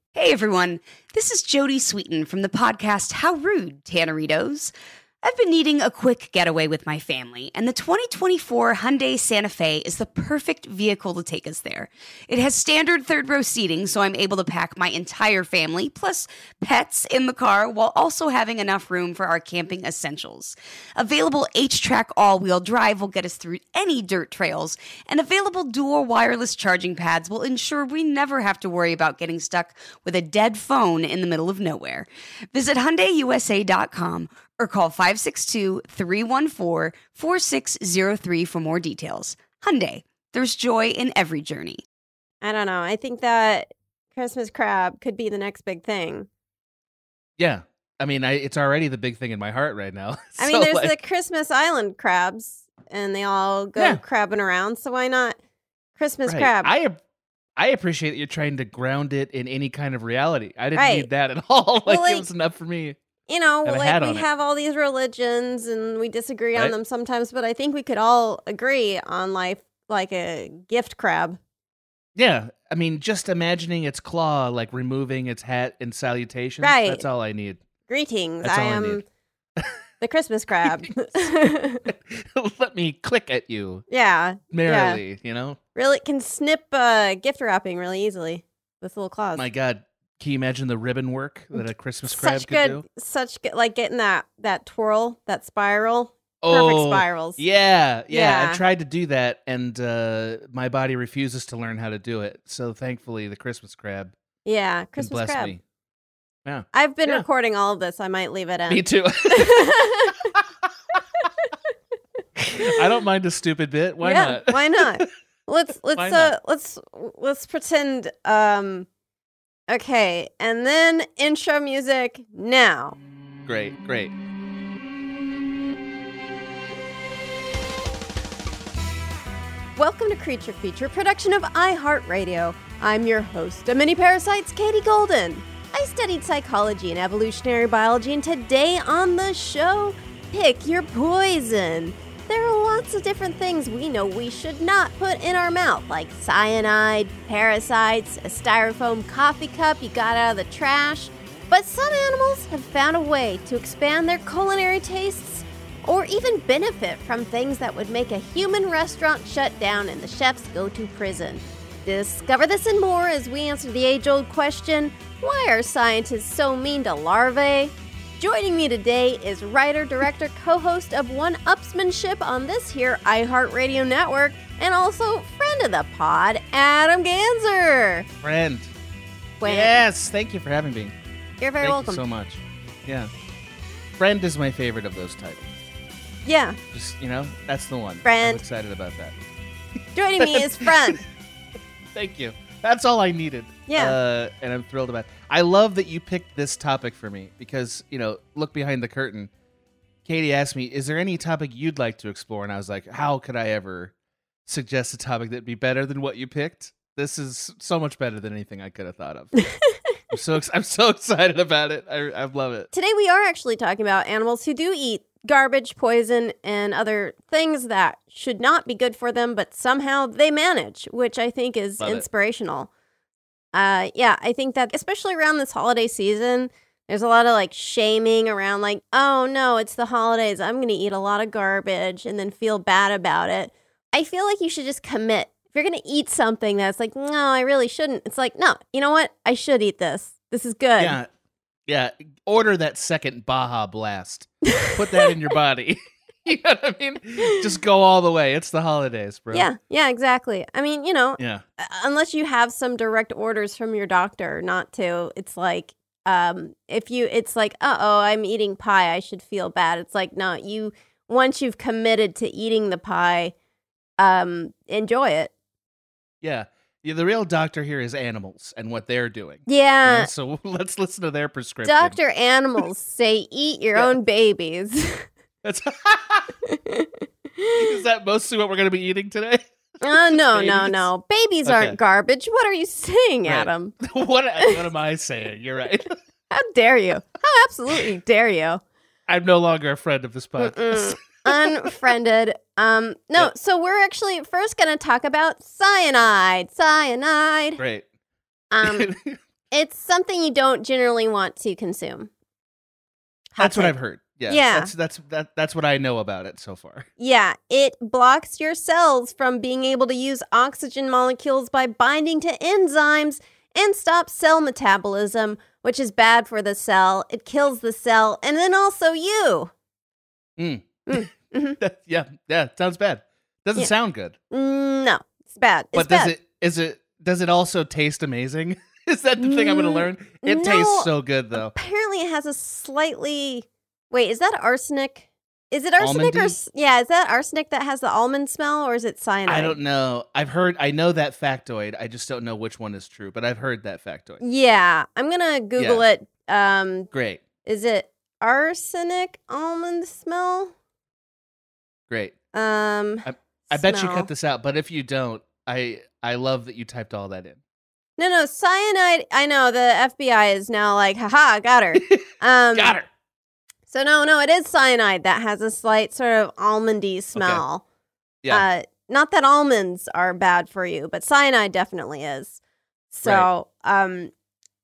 Hey everyone, this is Jodie Sweetin from the podcast How Rude, Tanneritos. I've been needing a quick getaway with my family, and the 2024 Hyundai Santa Fe is the perfect vehicle to take us there. It has standard third row seating, so I'm able to pack my entire family, plus pets, in the car, while also having enough room for our camping essentials. Available HTRAC all wheel drive will get us through any dirt trails, and available dual wireless charging pads will ensure we never have to worry about getting stuck with a dead phone in the middle of nowhere. Visit HyundaiUSA.com or call 562-314-4603 for more details. Hyundai, there's joy in every journey. I don't know. I think that Christmas crab could be the next big thing. Yeah. I mean, I, it's already the big thing in my heart right now. I mean, there's like, the Christmas Island crabs, and they all go Yeah. crabbing around. So why not Christmas right. crab? I I appreciate that you're trying to ground it in any kind of reality. I didn't Right. need that at all. like, like- it was enough for me. You know, have like we it. have all these religions, and we disagree on them sometimes. But I think we could all agree on life like a gift crab. Yeah. I mean, just imagining its claw like removing its hat in salutation. Right. That's all I need. Greetings, That's I all I am need. the Christmas crab. Let me click at you yeah, merrily, you know? really can snip uh, gift wrapping really easily with little claws. My God. Can you imagine the ribbon work that a Christmas crab such could good, do? such good, like getting that that twirl, that spiral, perfect Oh, spirals. Yeah, yeah, Yeah. I tried to do that, and uh, my body refuses to learn how to do it. So thankfully, the Christmas crab Yeah, Christmas bless crab. me. Yeah, I've been Yeah. recording all of this. I might leave it in. me too. I don't mind a stupid bit. Why yeah, not? why not? Let's let's Why uh not? let's let's pretend um okay, and then intro music now. great, great. Welcome to Creature Feature, production of iHeartRadio. I'm your host of Mini Parasites, Katie Golden. I studied psychology and evolutionary biology, and today on the show, pick your poison. There are lots of different things we know we should not put in our mouth, like cyanide, parasites, a styrofoam coffee cup you got out of the trash. But some animals have found a way to expand their culinary tastes or even benefit from things that would make a human restaurant shut down and the chefs go to prison. Discover this and more as we answer the age old question why are scientists so mean to larvae? Joining me today is writer, director, co host of One Upsmanship on this here iHeartRadio network, and also friend of the pod, Adam Ganzer. Friend. When- Yes, thank you for having me. You're very thank welcome. you so much. Yeah, friend is my favorite of those titles. yeah, Just you know, that's the one. Friend. I'm excited about that. joining me is friend. Thank you. That's all I needed. Yeah. Uh, and I'm thrilled about. I love that you picked this topic for me because you know, look behind the curtain. Katie asked me, "Is there any topic you'd like to explore?" And I was like, "How could I ever suggest a topic that'd be better than what you picked? This is so much better than anything I could have thought of." I'm so ex- I'm so excited about it. I I love it. Today we are actually talking about animals who do eat garbage, poison, and other things that should not be good for them, but somehow they manage, which I think is Love it. Uh, yeah, I think that especially around this holiday season, there's a lot of like shaming around, like, oh no, it's the holidays. I'm going to eat a lot of garbage and then feel bad about it. I feel like you should just commit. If you're gonna eat something that's like, no, I really shouldn't. It's like, no, you know what? I should eat this. This is good. Yeah. Yeah. Order that second Baja Blast. Put that in your body. you know what I mean? Just go all the way. It's the holidays, bro. Yeah, yeah, exactly. I mean, you know, Yeah. unless you have some direct orders from your doctor not to, it's like, um, if you, it's like, uh oh, I'm eating pie, I should feel bad. It's like, no, you, once you've committed to eating the pie, um, enjoy it. Yeah. Yeah, the real doctor here is animals and what they're doing. you know? Yeah. So let's listen to their prescription. Dr. Animals say eat your Yeah. own babies. That's is that mostly what we're going to be eating today? Oh, no, no, Babies? no. Babies Okay. aren't garbage. What are you saying, Right. Adam? what, what am I saying? You're right. How dare you? How absolutely dare you? I'm no longer a friend of this podcast. Unfriended. Um, no, Yeah. so we're actually first going to talk about cyanide. Cyanide. Great. Um, it's something you don't generally want to consume. Hot that's what. I've heard. Yeah. Yeah. That's that's that, that's what I know about it so far. Yeah, it blocks your cells from being able to use oxygen molecules by binding to enzymes and stops cell metabolism, which is bad for the cell. It kills the cell and then also you. Mm. Mm, mhm. yeah. Yeah. Sounds bad. Doesn't Yeah. sound good. No, it's bad. It's but does bad. it is it does it also taste amazing? is that the thing I'm going to learn? It no. tastes so good though. Apparently, it has a slightly. Wait, is that arsenic? Is it arsenic or Almondy? yeah? Is that arsenic that has the almond smell, or is it cyanide? I don't know. I've heard I know that factoid. I just don't know which one is true, but I've heard that factoid. Yeah, I'm gonna Google it. Um, Great. is it arsenic almond smell? Great. Um, I bet you cut this out, but if you don't, I I love that you typed all that in. No, no, cyanide. I know the FBI is now like, haha, got her. Um, Got her. So no, no, it is cyanide that has a slight sort of almondy smell. Yeah. Uh, not that almonds are bad for you, but cyanide definitely is. So, um,